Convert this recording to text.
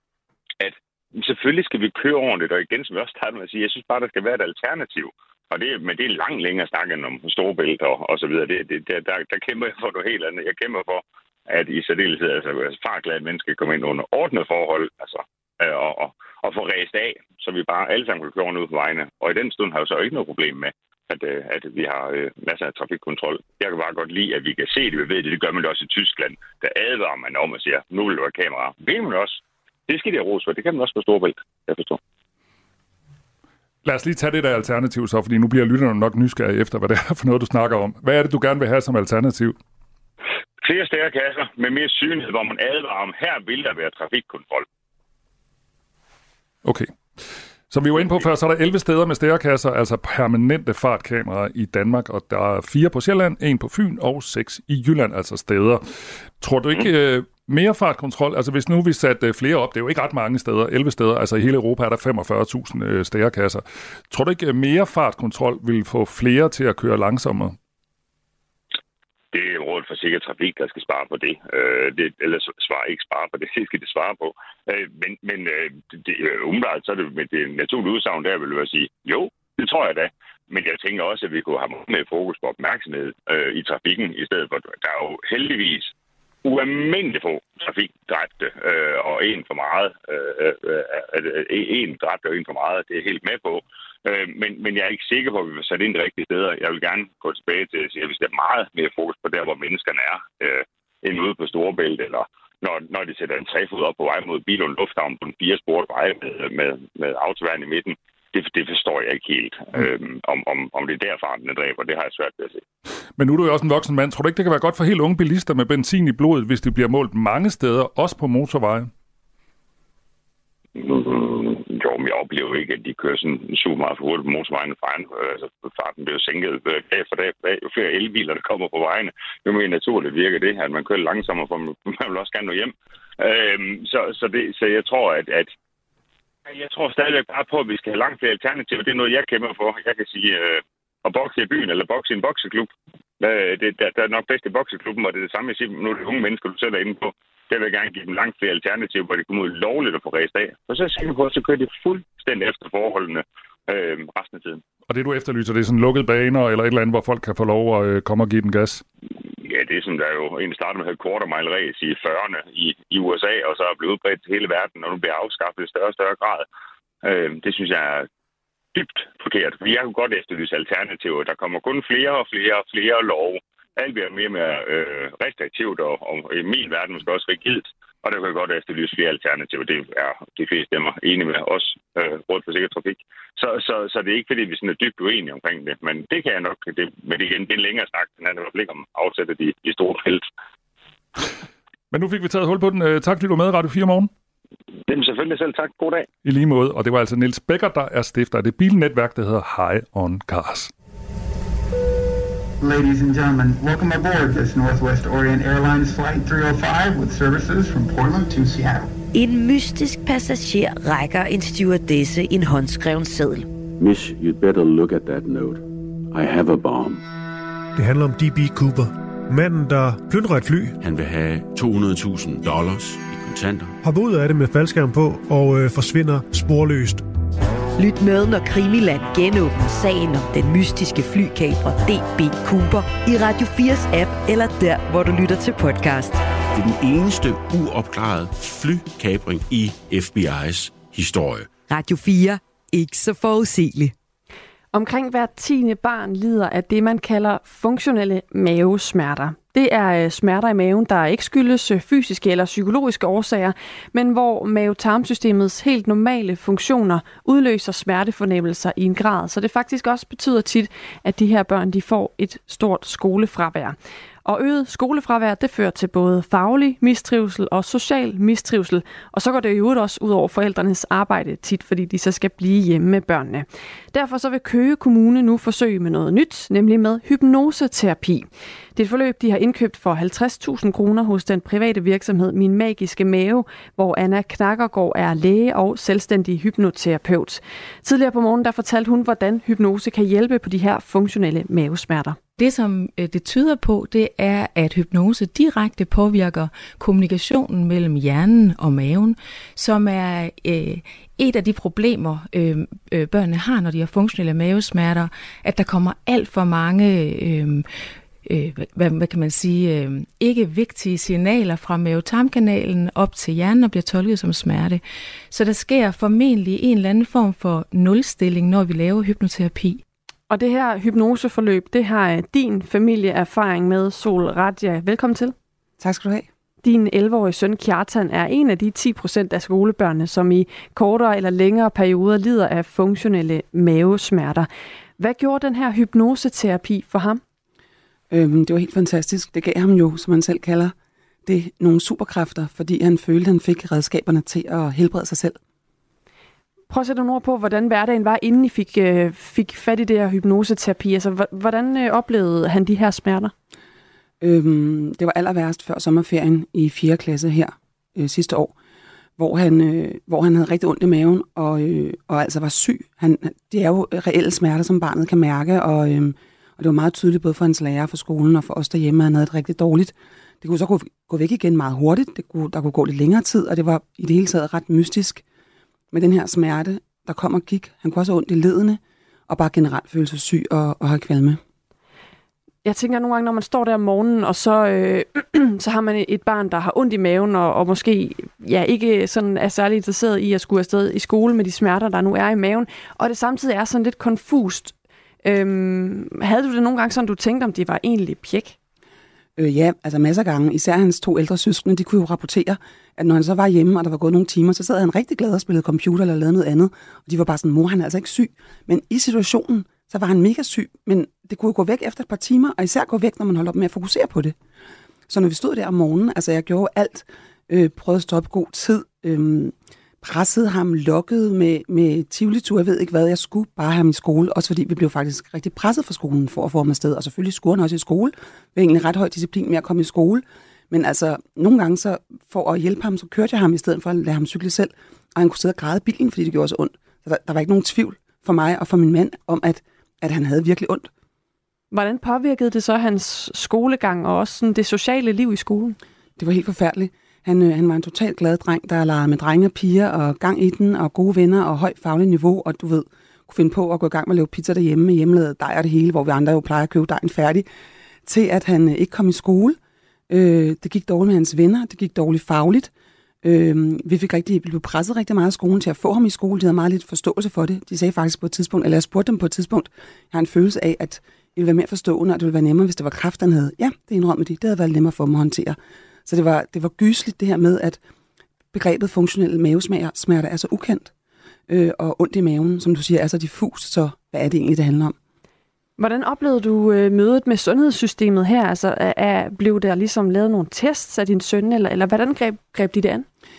at selvfølgelig skal vi køre ordentligt. Og igen, som jeg også startede med at sige, jeg synes bare, der skal være et alternativ. Og det, men det er langt længere snak end om storebælt og, og så videre. Det, det, der, der, der kæmper jeg for noget helt andet. Jeg kæmper for, at i særdeleshed altså, altså farglade mennesker kommer ind under ordnet forhold, altså, øh, og, og, og få ræst af, så vi bare alle sammen kan køre ud på vejene. Og i den stund har jeg så ikke noget problem med, at, øh, at vi har øh, masser af trafikkontrol. Jeg kan bare godt lide, at vi kan se det, vi ved det. Det gør man også i Tyskland. Der advarer man om og siger, nu vil du have kamera. Ved man også. Det skal de have for. Det kan man også på Storbælt, jeg forstår. Lad os lige tage det der alternativ så, fordi nu bliver lytterne nok nysgerrige efter, hvad det er for noget, du snakker om. Hvad er det, du gerne vil have som alternativ? Flere stærkasser med mere synlighed, hvor man advarer om, her vil der være trafikkontrol. Okay. Som vi var inde på før, så er der 11 steder med stærekasser, altså permanente fartkameraer i Danmark, og der er fire på Sjælland, en på Fyn og seks i Jylland, altså steder. Tror du ikke, mm. mere fartkontrol, altså hvis nu vi satte flere op, det er jo ikke ret mange steder, 11 steder, altså i hele Europa er der 45.000 øh, stærekasser. Tror du ikke, mere fartkontrol vil få flere til at køre langsommere? det Sikker Trafik, der skal spare på det. Øh, det eller svare ikke spare på det, det skal det svare på. Øh, men men øh, det, øh, umiddelbart, så er det med det naturlige udsagn der, vil jeg sige, jo, det tror jeg da. Men jeg tænker også, at vi kunne have mere fokus på opmærksomhed øh, i trafikken, i stedet for, der er jo heldigvis ualmindeligt få trafikdræbte, øh, og en for meget. Øh øh, øh, øh, en dræbte og en for meget, det er helt med på. Øh, men, men jeg er ikke sikker på, at vi vil sætte ind de rigtige steder. Jeg vil gerne gå tilbage til at sige, at vi skal meget mere fokus på der, hvor menneskerne er, øh, end ude på Storebælt, eller når, når de sætter en træfod op på vej mod Bilund Lufthavn på en fire sport vej med, med, med autoværn i midten. Det, det forstår jeg ikke helt. Mm. Øhm, om, om, om det er der farten dræber, det har jeg svært ved at se. Men nu er du jo også en voksen mand. Tror du ikke, det kan være godt for helt unge bilister med benzin i blodet, hvis det bliver målt mange steder, også på motorveje? Mm, jo, men jeg oplever ikke, at de kører sådan super meget for hurtigt på motorvejen. Altså, farten bliver sænket dag for dag, dag. Jo flere elbiler, der kommer på vejene, jo mere naturligt virker det, at man kører langsommere, for man vil også gerne nå hjem. Øhm, så, så, det, så jeg tror, at, at jeg tror stadigvæk bare på, at vi skal have langt flere alternativer. Det er noget, jeg kæmper for. Jeg kan sige, øh, at bokse i byen eller bokse i en bokseklub. Øh, det, der, der er nok bedst i bokseklubben, og det er det samme, jeg siger, nu er det unge mennesker, du selv er inde på. Der vil jeg gerne give dem langt flere alternativer, hvor de kommer ud lovligt at få ræst af. Og så er jeg sikker på, at så kører de fuldstændig efter forholdene øh, resten af tiden. Og det, du efterlyser, det er sådan lukkede baner eller et eller andet, hvor folk kan få lov at øh, komme og give den gas? Det som der jo egentlig startede med at quarter mile race i 40'erne i, i USA, og så er blevet udbredt til hele verden, og nu bliver afskaffet i større og større grad. Øh, det synes jeg er dybt forkert. Jeg kunne godt efterlyse alternativer. Der kommer kun flere og flere og flere lov. Alt bliver mere og mere øh, restriktivt, og, og i min verden måske også rigidt. Og der kan godt efterlyse flere alternativer. Det er de fleste stemmer enige med os, øh, Råd for Sikker Trafik. Så, så, så det er ikke, fordi vi sådan er dybt uenige omkring det. Men det kan jeg nok, det, men det, igen, det er en længere snak, den er i hvert fald ikke om afsætte de, de store felt. Men nu fik vi taget hul på den. Øh, tak, fordi du var med, Radio 4 morgen. Jamen selvfølgelig selv tak. God dag. I lige måde. Og det var altså Niels Becker, der er stifter af det bilnetværk, der hedder High on Cars. Ladies and gentlemen, welcome aboard this Northwest Orient Airlines Flight 305 with services from Portland to Seattle. En mystisk passager rækker en stewardesse en håndskreven seddel. Miss, you'd better look at that note. I have a bomb. Det handler om D.B. Cooper. Manden, der plyndrer et fly. Han vil have 200.000 dollars kontanter. Hopper ud af det med faldskærm på og øh, forsvinder sporløst. Lyt med, når Krimiland genåbner sagen om den mystiske flykabrer DB Cooper i Radio 4's app, eller der, hvor du lytter til podcast. Det er den eneste uopklarede flykabring i FBI's historie. Radio 4. Ikke så forudsigeligt. Omkring hver tiende barn lider af det, man kalder funktionelle mavesmerter. Det er øh, smerter i maven, der ikke skyldes øh, fysiske eller psykologiske årsager, men hvor mavetarmsystemets helt normale funktioner udløser smertefornemmelser i en grad, så det faktisk også betyder tit, at de her børn de får et stort skolefravær. Og øget skolefravær, det fører til både faglig mistrivsel og social mistrivsel. Og så går det jo også ud over forældrenes arbejde tit, fordi de så skal blive hjemme med børnene. Derfor så vil Køge Kommune nu forsøge med noget nyt, nemlig med hypnoseterapi. Det er et forløb, de har indkøbt for 50.000 kroner hos den private virksomhed Min Magiske Mave, hvor Anna Knakkergaard er læge og selvstændig hypnoterapeut. Tidligere på morgen der fortalte hun, hvordan hypnose kan hjælpe på de her funktionelle mavesmerter. Det, som øh, det tyder på, det er, at hypnose direkte påvirker kommunikationen mellem hjernen og maven, som er øh, et af de problemer, øh, øh, børnene har, når de har funktionelle mavesmerter, at der kommer alt for mange... Øh, øh, hvad, hvad kan man sige, øh, ikke vigtige signaler fra mavetarmkanalen op til hjernen og bliver tolket som smerte. Så der sker formentlig en eller anden form for nulstilling, når vi laver hypnoterapi. Og det her hypnoseforløb, det har din familie erfaring med, Sol Radja. Velkommen til. Tak skal du have. Din 11-årige søn Kjartan er en af de 10 procent af skolebørnene, som i kortere eller længere perioder lider af funktionelle mavesmerter. Hvad gjorde den her hypnoseterapi for ham? Øhm, det var helt fantastisk. Det gav ham jo, som han selv kalder det, nogle superkræfter, fordi han følte, at han fik redskaberne til at helbrede sig selv. Prøv at sætte nogle ord på, hvordan hverdagen var, inden I fik, øh, fik fat i det her hypnoseterapi. Altså, hvordan øh, oplevede han de her smerter? Øhm, det var aller værst før sommerferien i 4. klasse her øh, sidste år, hvor han, øh, hvor han havde rigtig ondt i maven og, øh, og altså var syg. Han, det er jo reelle smerter, som barnet kan mærke, og, øh, og det var meget tydeligt både for hans lærer, for skolen og for os derhjemme, at han havde det rigtig dårligt. Det kunne så gå, gå væk igen meget hurtigt, det kunne, der kunne gå lidt længere tid, og det var i det hele taget ret mystisk med den her smerte, der kom og gik. Han kunne også have ondt i ledene, og bare generelt føle sig syg og, og have kvalme. Jeg tænker nogle gange, når man står der om morgenen, og så, øh, så har man et barn, der har ondt i maven, og, og måske ja, ikke sådan er særlig interesseret i at skulle afsted i skole med de smerter, der nu er i maven, og det samtidig er sådan lidt konfust. Øhm, havde du det nogle gange sådan, du tænkte, om det var egentlig pjek? Øh, ja, altså masser af gange. Især hans to ældre søskende, de kunne jo rapportere, at når han så var hjemme, og der var gået nogle timer, så sad han rigtig glad og spillede computer eller lavede noget andet. Og de var bare sådan, mor, han er altså ikke syg. Men i situationen, så var han mega syg. Men det kunne gå væk efter et par timer, og især gå væk, når man holder op med at fokusere på det. Så når vi stod der om morgenen, altså jeg gjorde alt, øh, prøvede at stoppe god tid, øh, pressede ham, lukkede med, med tivolitur, jeg ved ikke hvad, jeg skulle bare have i skole, også fordi vi blev faktisk rigtig presset fra skolen for at få ham afsted, og selvfølgelig skulle han også i skole, det egentlig ret høj disciplin med at komme i skole, men altså, nogle gange så, for at hjælpe ham, så kørte jeg ham i stedet for at lade ham cykle selv, og han kunne sidde og græde bilen, fordi det gjorde så ondt. Så der, der var ikke nogen tvivl for mig og for min mand om, at, at han havde virkelig ondt. Hvordan påvirkede det så hans skolegang og også sådan det sociale liv i skolen? Det var helt forfærdeligt. Han, øh, han var en totalt glad dreng, der legede med drenge og piger, og gang i den, og gode venner, og højt fagligt niveau, og du ved, kunne finde på at gå i gang med at lave pizza derhjemme med hjemmelavet dej og det hele, hvor vi andre jo plejer at købe dejen færdig, til at han øh, ikke kom i skole. Øh, det gik dårligt med hans venner, det gik dårligt fagligt. Øh, vi fik rigtig, vi blev presset rigtig meget af skolen til at få ham i skole. De havde meget lidt forståelse for det. De sagde faktisk på et tidspunkt, eller jeg spurgte dem på et tidspunkt, jeg har en følelse af, at det ville være mere forstående, og det ville være nemmere, hvis det var kraft, han havde. Ja, det indrømmer de. Det havde været nemmere for dem at håndtere. Så det var, det var gysligt det her med, at begrebet funktionelle mavesmerter er så ukendt, øh, og ondt i maven, som du siger, er så diffus, så hvad er det egentlig, det handler om? Hvordan oplevede du øh, mødet med sundhedssystemet her? Altså, er, blev der ligesom lavet nogle tests af din søn, eller, eller hvordan greb, greb de det an?